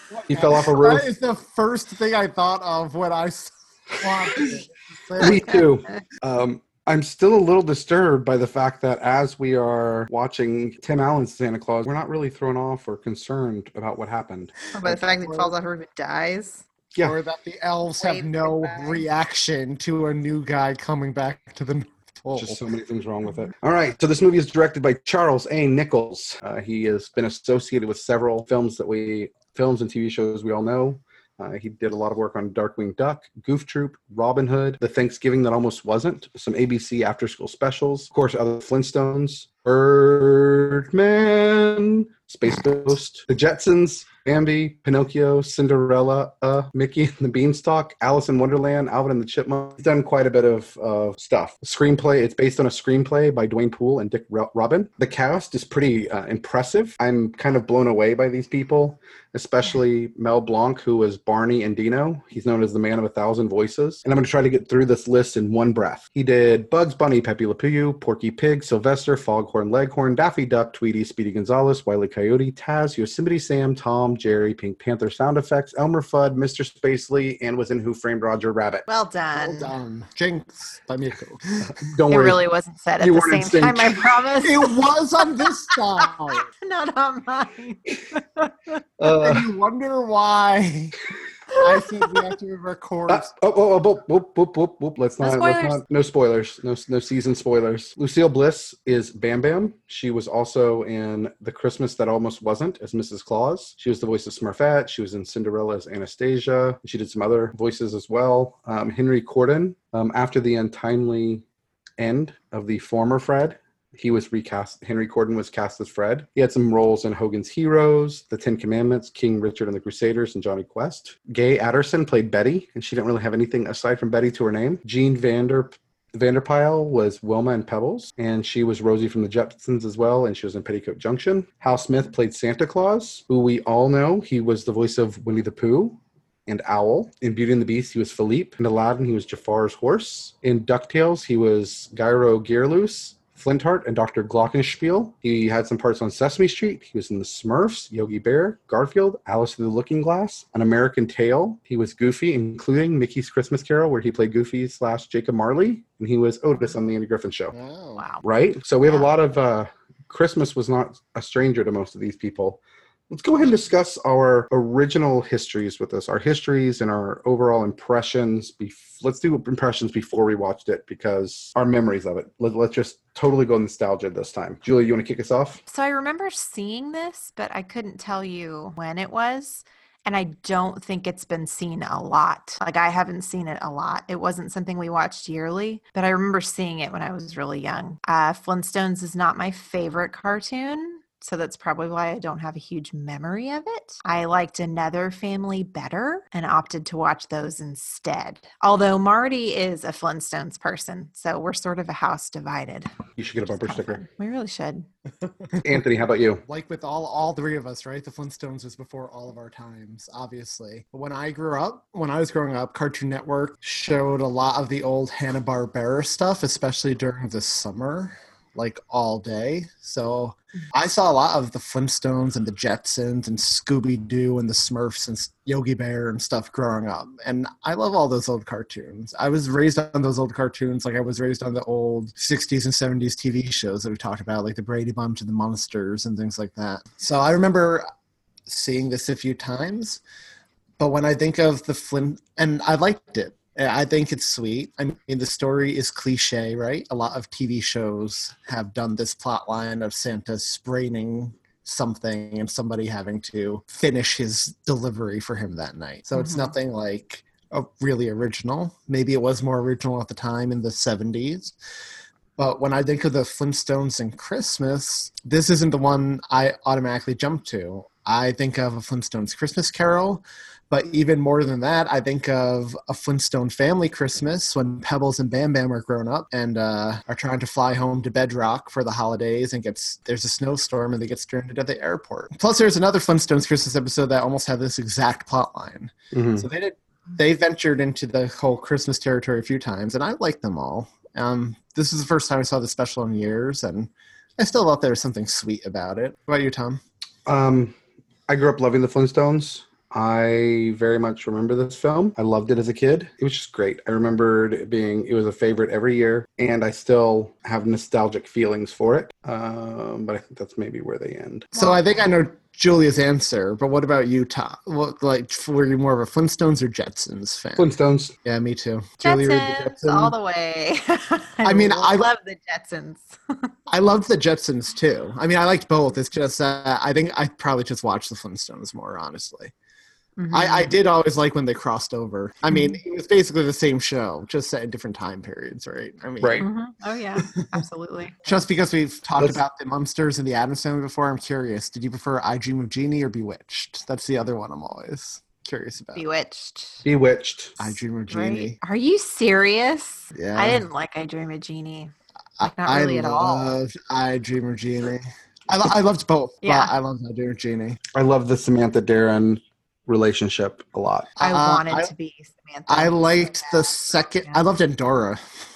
He fell off a roof. That is the first thing I thought of when I saw it. Me too. Um, I'm still a little disturbed by the fact that as we are watching Tim Allen's Santa Claus, we're not really thrown off or concerned about what happened. About like, Oh, the fact that he falls off and dies. Yeah. Or that the elves Wave have no reaction to a new guy coming back to the North Pole. Just so many things wrong with it. All right. So this movie is directed by Charles A. Nichols. Uh, he has been associated with several films that we films and TV shows we all know. Uh, he did a lot of work on Darkwing Duck, Goof Troop, Robin Hood, The Thanksgiving That Almost Wasn't, some ABC after school specials, of course, other Flintstones, Birdman, Space Ghost, The Jetsons, Bambi, Pinocchio, Cinderella, uh, Mickey and the Beanstalk, Alice in Wonderland, Alvin and the Chipmunks. He's done quite a bit of uh, stuff. Screenplay, it's based on a screenplay by Dwayne Poole and Dick Robin. The cast is pretty uh, impressive. I'm kind of blown away by these people, especially Mel Blanc, who was Barney and Dino. He's known as the man of a thousand voices. And I'm going to try to get through this list in one breath. He did Bugs Bunny, Pepe Le Pew, Porky Pig, Sylvester, Foghorn Leghorn, Daffy Duck, Tweety, Speedy Gonzales, Wiley Coyote, Taz, Yosemite Sam, Tom, Jerry, Pink Panther sound effects, Elmer Fudd, Mr. Spacely, and was in Who Framed Roger Rabbit. Well done. Well done. Jinx by Miko. Don't it worry. It really wasn't said at you the same instinct. time, I promise. it was on this Uh. side. Not on mine. uh, you wonder why. I think we have to record. Uh, oh, oh, oh, oh, whoop, whoop, whoop, whoop. Let's not. No spoilers. Let's not, no spoilers. No, no season spoilers. Lucille Bliss is Bam Bam. She was also in The Christmas That Almost Wasn't as Mrs. Claus. She was the voice of Smurfette. She was in Cinderella's Anastasia. She did some other voices as well. Um, Henry Corden, um, after the untimely end of the former Fred, he was recast. Henry Corden was cast as Fred. He had some roles in Hogan's Heroes, The Ten Commandments, King Richard and the Crusaders, and Johnny Quest. Gay Adderson played Betty, and she didn't really have anything aside from Betty to her name. Jean Vander Vanderpile was Wilma and Pebbles, and she was Rosie from the Jetsons as well, and she was in Petticoat Junction. Hal Smith played Santa Claus, who we all know. He was the voice of Winnie the Pooh and Owl. In Beauty and the Beast, he was Philippe. In Aladdin, he was Jafar's horse. In DuckTales, he was Gyro Gearloose. Flintheart and Dr. Glockenspiel. He had some parts on Sesame Street. He was in The Smurfs, Yogi Bear, Garfield, Alice in the Looking Glass, An American Tale. He was Goofy, including Mickey's Christmas Carol, where he played Goofy slash Jacob Marley, and he was Otis on The Andy Griffin Show. Oh, wow. Right? So we have a lot of uh, Christmas was not a stranger to most of these people. Let's go ahead and discuss our original histories with us, our histories and our overall impressions. Bef- let's do impressions before we watched it because our memories of it. Let- let's just totally go nostalgia this time. Julie, you want to kick us off? So I remember seeing this, but I couldn't tell you when it was. And I don't think it's been seen a lot. Like, I haven't seen it a lot. It wasn't something we watched yearly, but I remember seeing it when I was really young. Uh, Flintstones is not my favorite cartoon. So that's probably why I don't have a huge memory of it. I liked another family better and opted to watch those instead. Although Marty is a Flintstones person, so we're sort of a house divided. You should get a bumper sticker. We really should. Anthony, how about you? Like with all all three of us, right? The Flintstones was before all of our times, obviously. But when I grew up, when I was growing up, Cartoon Network showed a lot of the old Hanna Barbera stuff, especially during the summer like all day. So I saw a lot of the Flintstones and the Jetsons and Scooby Doo and the Smurfs and Yogi Bear and stuff growing up. And I love all those old cartoons. I was raised on those old cartoons like I was raised on the old 60s and 70s TV shows that we talked about, like the Brady Bunch and the Monsters and things like that. So I remember seeing this a few times. But when I think of the Flint, and I liked it. I think it's sweet. I mean, the story is cliche, right? A lot of TV shows have done this plot line of Santa spraining something and somebody having to finish his delivery for him that night. So it's Mhm. nothing like a really original. Maybe it was more original at the time in the 70s. But when I think of the Flintstones and Christmas, this isn't the one I automatically jump to. I think of a Flintstones Christmas Carol, but even more than that, I think of a Flintstone family Christmas when Pebbles and Bam Bam are grown up and uh, are trying to fly home to Bedrock for the holidays, and gets there's a snowstorm and they get stranded at the airport. Plus, there's another Flintstones Christmas episode that almost had this exact plot line. So they did they ventured into the whole Christmas territory a few times, and I like them all. Um, this is the first time I saw the special in years, and I still thought there was something sweet about it. What about you, Tom? Um, I grew up loving the Flintstones. I very much remember this film. I loved it as a kid. It was just great. I remembered it being it was a favorite every year, and I still have nostalgic feelings for it. Um, but I think that's maybe where they end. So I think I know Julia's answer, but what about you, Tom? What like were you more of a Flintstones or Jetsons fan? Flintstones. Yeah, me too. Julia, were you a Jetsons all the way. I, I mean, I- love the Jetsons. I loved the Jetsons too. I mean, I liked both. It's just uh, I think I probably just watched the Flintstones more honestly. I, I did always like when they crossed over. I mean, Mm-hmm. it was basically the same show, just set in different time periods, right? I mean, Mhm. Oh yeah, absolutely. Just because we've talked about the Munsters and the Addams Family before, I'm curious. Did you prefer I Dream of Jeannie or Bewitched? That's the other one I'm always curious about. Bewitched. Bewitched. I Dream of Right? Jeannie. Are you serious? Yeah. I didn't like I Dream of Jeannie. I, Not really I at all. loved I Dream of Jeannie. I, lo- I loved both. Yeah. But I loved I Dream of Jeannie. I love the Samantha Darren relationship a lot. I Uh, wanted I- to be Samantha. I liked the second. I loved Endora.